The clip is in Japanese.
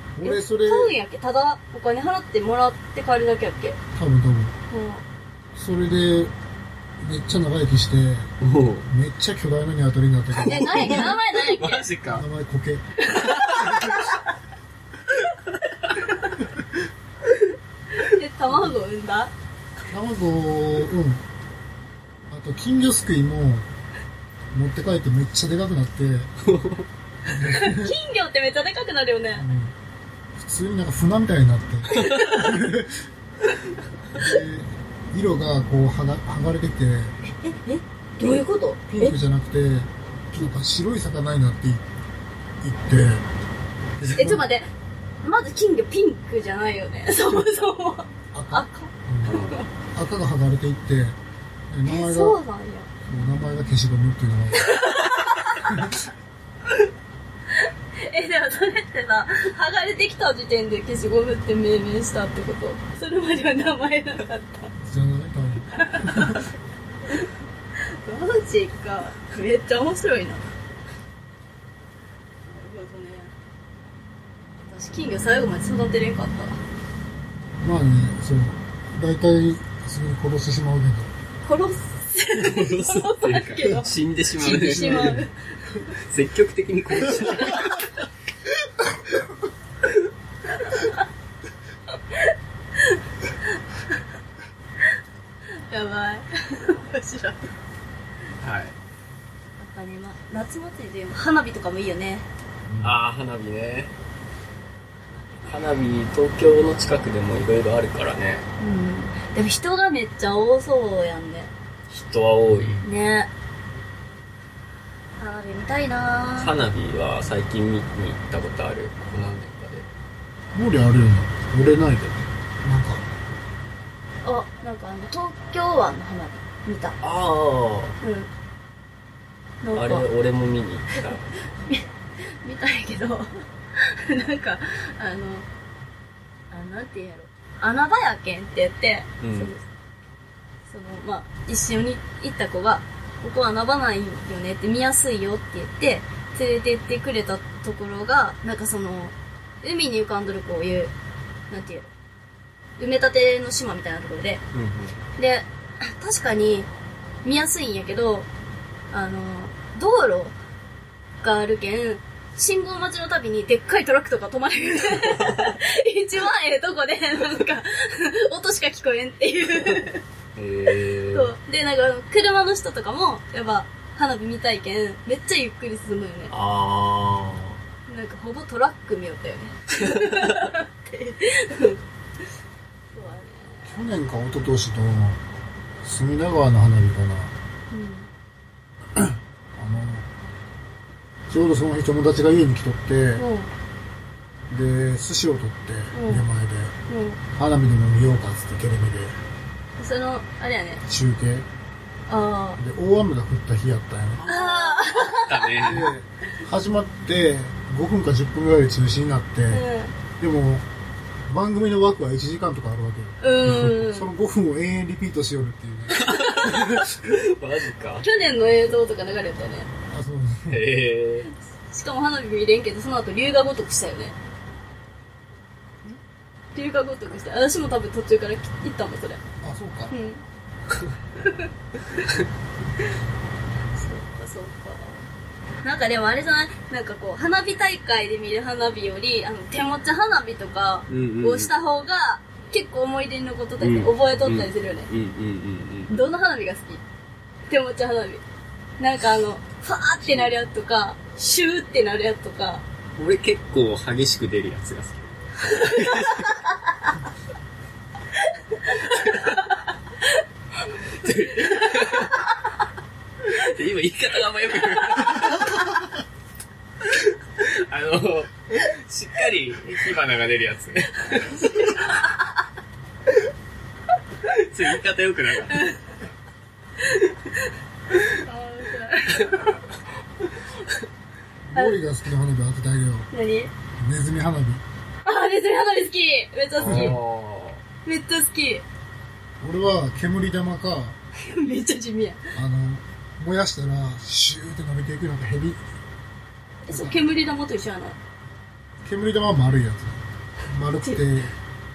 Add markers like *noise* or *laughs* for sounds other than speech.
俺それ、買うん多やっけただ、お金払ってもらって帰るだけやっけうん。分多分。それで、めっちゃ長生きして、おうめっちゃ巨大なニワトリになったけどえ、、何やっけ名前何やっマジか名。前コケ。けえ、卵産んだ卵、うん。あと、金魚すくいも、持って帰ってめっちゃでかくなって、うん金魚ってめっちゃでかくなるよね。普通になんか船みたいになって。 *laughs* で色がこうはが、剥がれてて、え、えどういうことピンえクじゃなくて、なんか白い魚になっていって、え、ちょっと待って。まず金魚ピンクじゃないよね。 *laughs* そもそも。赤、赤。うん赤が剥がれていって、で名前え、が、そうなんや。名前が消しゴムっていう名前。え、でもそれってさ、剥がれてきた時点で消しゴムって命名したってことそれまでは名前なかった。じゃない多分。マジか。めっちゃ面白いな。なるほどね。私、金魚最後まで育てれんかったわ。まあね、そう。大体、すぐに殺してしまうけど。殺す。殺すって殺すけいうどか、 *laughs* 死んでしまう。死んでしまう。積極的に殺しちゃう。やばい。面白い。はい。なんかね、ま、夏祭りで花火とかもいいよね。ああ、花火ね。花火、東京の近くでもいろいろあるからね。うん。でも人がめっちゃ多そうやんね。人は多い。ね。花火見たいなぁ。花火は最近見に行ったことある。この毛何年かで。利あるよな。売れないで。なんか、あ、なんかあの、東京湾の花火見た。あうん。あ、なあんれか、俺も見に行った。 *laughs* 見たいけど、なんか、あの、あなんて言うんやろ。穴場やけんって言って、うそんの、その、まあ、一緒に行った子が、ここ穴場ないよねって見やすいよって言って、連れてってくれたところが、なんかその、海に浮かんどるこういう、なんて言うの埋め立ての島みたいなところで、うんで、確かに見やすいんやけど、あの、道路があるけん、信号待ちのたびにでっかいトラックとか止まる。 *laughs* 一番ええとこで、なんか、音しか聞こえんっていう。えそう。で、なんかあの、車の人とかも、やっぱ、花火見たいけん、めっちゃゆっくり進むよね。あなんか、ほぼトラック見よった *laughs* よね。ってそうだね。去年か一昨年の、隅田川の花火かな。うん。あの、ちょうどその日友達が家に来とって、もで、寿司を取って、ん出前で、う、もう、花火でも見ようかっつってテレビで、その、あれやね。中継。で、あ大雨が降った日やったんやあ。ああ。あ。だね。ね。で、始まって、5分か10分ぐらいで中止になって、でも、番組の枠は1時間とかあるわけよ。うん。うん *laughs* その5分を延々リピートしよるっていうね。マジか。去年の映像とか流れたね。あ、そうへえ。しかも花火見れんけど、その後龍が如くしたよね。龍が如くした。私も多分途中からき行ったもん、それ。あ、そうかう。ん。そうか、そうか。なんかでもあれじゃないなんかこう、花火大会で見る花火より、あの、手持ち花火とかうんうんうんをした方が、結構思い出に残っとったり、うん覚えとったりするよね。うんうんうんどの花火が好き手持ち花火。なんかあの、ファーってなるやつとか、シューってなるやつとか、うん。俺結構激しく出るやつが好き。で今言い方があんまよくないあの、しっかり火花が出るやつね。ちょ言い方よくなかった。ゴリが好きな花火当ててあげよう。何ネズミ花火。あ、ネズミ花火好きめっちゃ好きあめっちゃ好き俺は煙玉か、 *laughs* めっちゃ地味や。あの、燃やしたら、シューって伸びていくなんかヘビ。えそう、煙玉と一緒やな。煙玉は丸いやつ。丸 *laughs* くて、